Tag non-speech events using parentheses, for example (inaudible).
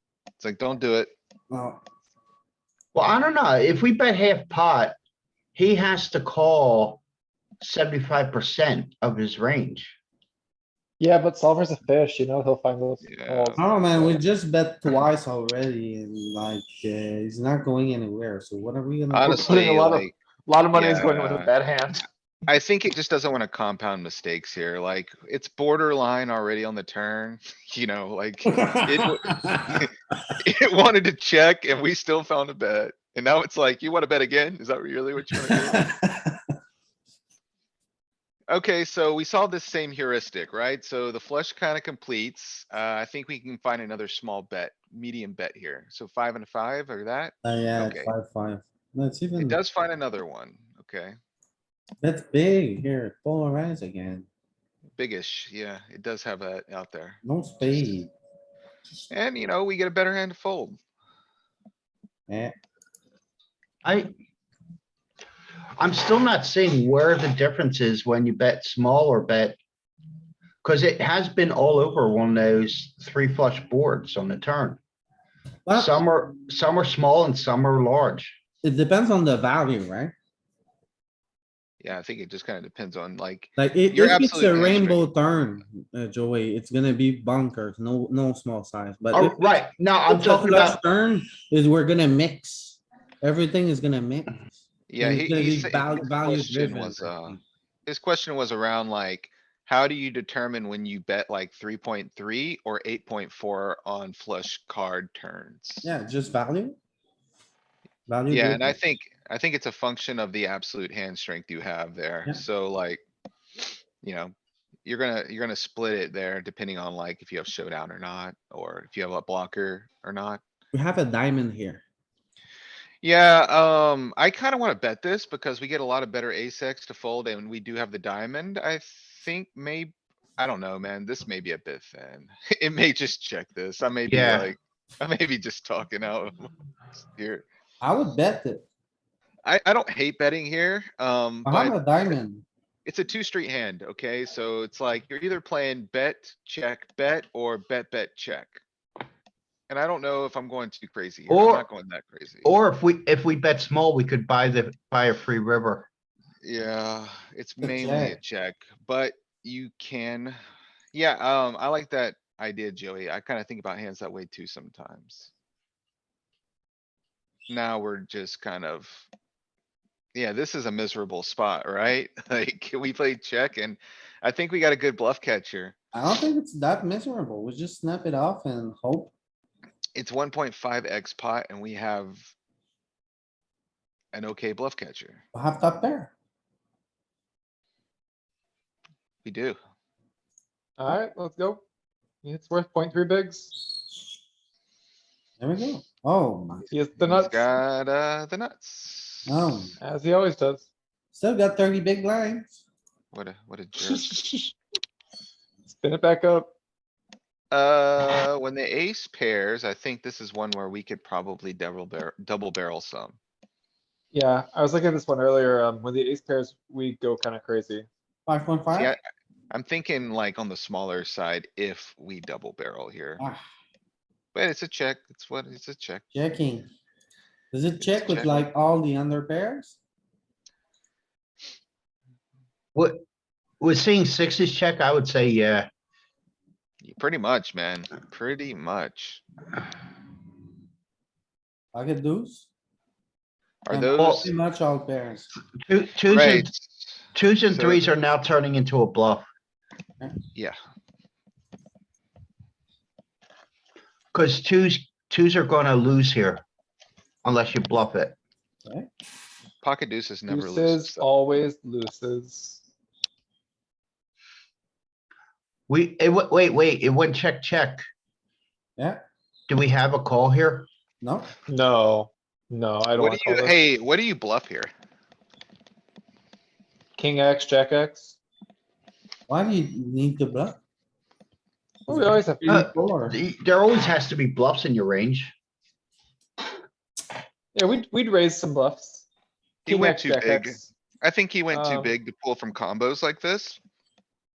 It's like, don't do it. No, Well, I don't know. If we bet half pot, he has to call seventy-five percent of his range. Yeah, but solver's a fish, you know, he'll find those. Yeah. calls. oh man, we just bet twice already and like, uh, he's not going anywhere, so what are we gonna? do? Honestly, a lot of- like, A lot of money is going with a Yeah. bad hand. I think it just doesn't wanna compound mistakes here. Like, it's borderline already on the turn, (laughs) you know, (laughs) like. (laughs) it- It wanted to check and we still found a bet. And now it's like, you wanna bet again? Is that really what you wanna do? (laughs) Okay, so we saw this same heuristic, right? So the flush kinda completes. Uh, I think we can find another small bet, medium bet here. So five and a five or that. Uh, Yeah, it's Okay. five, five. That's even, Hmm. It does find another one, okay? that's big here, polarize again, Biggish, yeah, it does have that out there. no spade. And you know, we get a better hand to fold. Eh, I. I'm still not seeing where the difference is when you bet small or bet. Cause it has been all over one of those three flush boards on the turn. but Some are, some are small and some are large. it depends on the value, right? Yeah, I think it just kinda depends on like, Like if, You're if it's a absolutely right, Jake. rainbow turn, uh, Joey, it's gonna be bunkers, no, no small size, but. Oh, if it's right, no, I'm a talking flush about, Turn is we're gonna mix. Everything is gonna mix. yeah, and he, it's gonna he be said- val- his value question driven, was, I uh, think. his question was around like, how do you determine when you bet like three point three or eight point four on flush card turns? Yeah, just value. Value. Yeah, and I driven. think, I think it's a function of the absolute hand strength you have there, Yeah. so like, you know, you're gonna, you're gonna split it there depending on like if you have showdown or not, or if you have a blocker or not. We have a diamond here. Yeah, um, I kinda wanna bet this because we get a lot of better ace X to fold and we do have the diamond, I think may, I don't know, man, this may be a bit thin. (laughs) It may just check this, I may be Yeah. like, I may be just talking out (laughs) of here. I would bet that I, I don't hate betting here, um, I Uh-huh. have but a diamond. it's a two street hand, okay? So it's like you're either playing bet, check, bet, or bet, bet, check. And I don't know if I'm going too crazy. here. I'm Or- not going that crazy. or if we, if we bet small, we could buy the, buy a free river. Yeah, it's a mainly a check, but you can, yeah, um, I like that idea, Joey. I kinda think about hands that way too sometimes. Now we're just kind of. Yeah, this is a miserable spot, right? (laughs) Like, we played check and I think we got a good bluff catcher. I don't think it's that miserable. We just snap it off and hope. It's one point five X pot and we have. An okay bluff catcher. we Have top pair. We do. Alright, let's go. It's worth point three bigs. There we go. Oh my, He has the He's nuts, Got, uh, the nuts. oh, as he always does. still got thirty big blinds. What a, what a (laughs) jerk. Spin it back up. (laughs) Uh, when the ace pairs, I think this is one where we could probably double barrel, double barrel some. Yeah, I was looking at this one earlier. Um, when the ace pairs, we go kind of crazy. Five point Yeah. five. I'm thinking like on the smaller side if we double barrel here, Ah. but it's a check. It's what, it's a check. Checking. Does it check with checking. like all the under pairs? What, was seeing sixes check, I would say, yeah. Pretty much, man. Pretty much. I get those. Are And those Pretty much all pairs. Two, twos and, right? twos and So- threes are now turning into a bluff, Yeah, cause twos, twos are gonna lose here. Unless you bluff it. pocket deuces never loses. Deuces always loses. We, it, wa- wait, wait, it went check, check. Yeah. Do we have a call here? No, No, no, I What don't wanna do call you, this. hey, what do you bluff here? King X, Jack X. why do you need to bluff? Oh, We always have, Uh, Four. Y- There always has to be bluffs in your range. yeah, we'd, we'd raise some bluffs. He King went X, too Jack big. X. I think he went too Um, big to pull from combos like this.